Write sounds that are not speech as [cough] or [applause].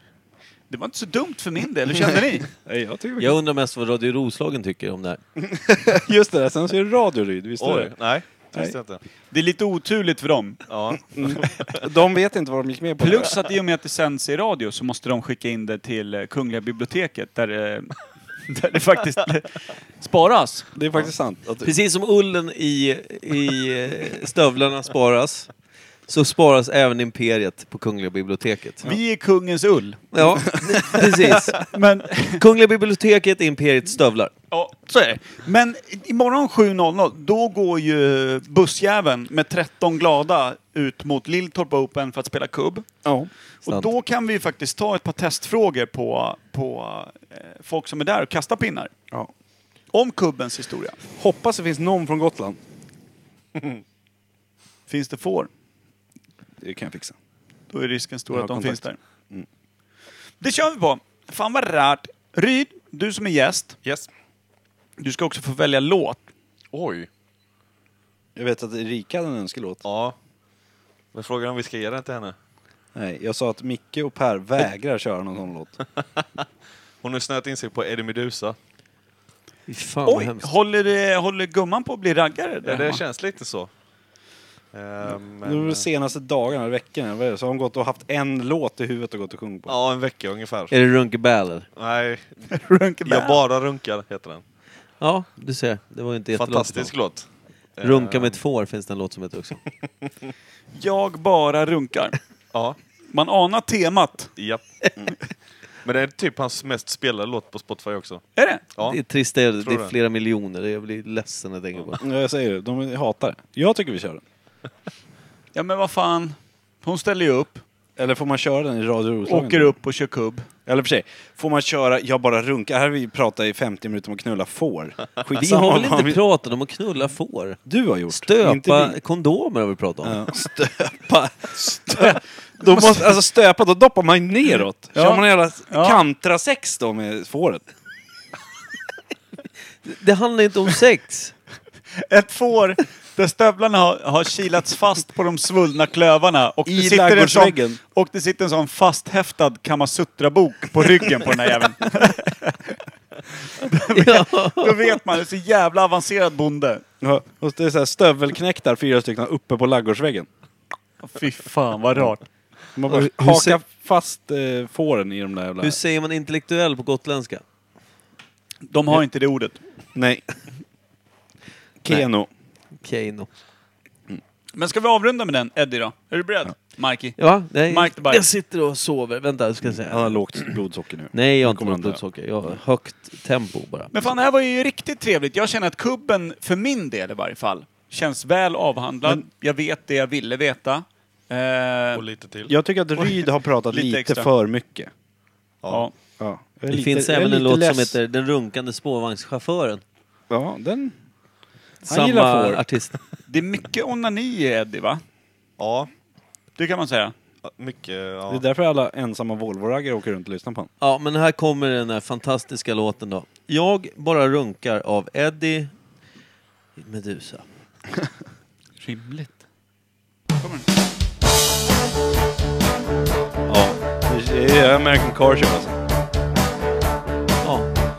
Det var inte så dumt för min del, hur kände [laughs] ni? Nej, jag tycker Jag undrar mest vad Radio Roslagen tycker om det här. Just det, där. sen så är det Radio Ryd, visst är Oj, det? nej. Det visste jag inte. Det är lite oturligt för [laughs] dem. Ja. De vet inte vad de gick med på. Plus att i och med att det sänds i radio så måste de skicka in det till eh, Kungliga biblioteket där, eh, [laughs] där det [laughs] faktiskt eh, sparas. Det är faktiskt sant. Att, Precis som ullen i, i eh, stövlarna sparas, så sparas även imperiet på Kungliga biblioteket. Vi är kungens ull. Ja, precis. Men, Kungliga biblioteket är imperiets stövlar. [laughs] ja, så är det. Men imorgon 7.00 då går ju bussjäveln med 13 glada ut mot Lilltorp Open för att spela kubb. ja. Och Sant. då kan vi ju faktiskt ta ett par testfrågor på, på eh, folk som är där och kasta pinnar. Ja. Om kubbens historia. Hoppas det finns någon från Gotland. Finns det får? Det kan jag fixa. Då är risken stor Jag att har de kontakt. finns där. Mm. Det kör vi på. Fan vad rärt. Ryd, du som är gäst, Yes. du ska också få välja låt. Oj. Jag vet att Erika hade en önskelåt. Ja. Men frågan är om vi ska ge den till henne. Nej, jag sa att Micke och Per vägrar köra någon sån [laughs] låt. Hon har snöat in sig på Eddie Meduza. Fy fan vad Oj, hemskt. håller, det- håller gumman på att bli raggare? Där Ja, det hemma? [laughs] känns lite så. Eh, Nu de Men, senaste dagarna, veckorna, vad är det? så har de gått och haft en låt i huvudet och gått och sjungit på. ja, en vecka ungefär. Är det Runkebäl eller? Nej, Runken Jag Bär. bara runkar heter den. Ja, du ser. Det var ju inte jättelångt Fantastisk ifrån. låt. Eh, Runka Ehm. med ett får finns det en låt som heter också. Jag bara runkar. Ja, Man anar temat. japp. Mm. Men det är typ hans mest spelade låt på Spotify också. Är det? Ja, Det är trist, det är, det Tror är det. flera miljoner. Jag blir ledsen när jag tänker på det. Ja, Jag säger det, de hatar det. Jag tycker vi kör den. Ja men vad fan. Hon ställer ju upp, Eller får man köra den i Radio Roslagen? åker upp och kör kubb. Eller för sig, får man köra Jag bara runkar? Här har vi pratat i 50 minuter om att knulla [laughs] får. Vi har väl vad inte alltså, vi- pratat om att knulla får? Du har gjort. Inte Stöpa vi. kondomer har vi pratat om. Ja. Stöpa. Stö... Då måste, alltså stöpa, då doppar man ju neråt. Ja. Kör man en jävla Ja. kantrasex då med fåret. Det handlar inte om sex. Ett får där stövlarna har, har kilats fast på de svullna klövarna. Och I det, sitter en sån, ladugårdsväggen. och det sitter en sån fasthäftad Kamasutra-bok på ryggen på den här jäveln. Ja. Då vet man, det är så jävla avancerad bonde. Ja, och det är så här stövelknäktar, fyra stycken, uppe på laggårdsväggen. Fy fan vad rart. Man bara Och hur hakar ser- fast eh, fåren i de där jävla... Hur säger man intellektuell på gotländska? De har inte det ordet. [laughs] Nej. Keno. Keino. Men ska vi avrunda med den Eddie då? Är du beredd? Mikey? Ja, nej. Mike the Bike. Jag sitter och sover. Vänta, ska jag säga. Han har lågt blodsocker nu. Nej, jag Nu har inte kommer något han dö. blodsocker. Jag har högt tempo bara. Men fan det här var ju riktigt trevligt. Jag känner att kubben, för min del i varje fall, känns väl avhandlad. Jag vet det jag ville veta. Eh, och lite till. Jag tycker att Ryd har pratat Lite lite, extra. för mycket. ja. Ja. Jag är Det lite- finns jag är även en lite låt less. som heter Den runkande spårvagnschauffören. Ja, den... Han gillar Samma får. artist. Det är mycket onani i Eddie va? Ja, Det kan man säga. mycket. Det är Ja. därför alla ensamma Volvo-raggare åker runt och lyssnar på honom. Ja, men här kommer den här fantastiska låten då. Jag bara runkar av Eddie Medusa. Rimligt. Ja. Det är American Car Show alltså. Ja.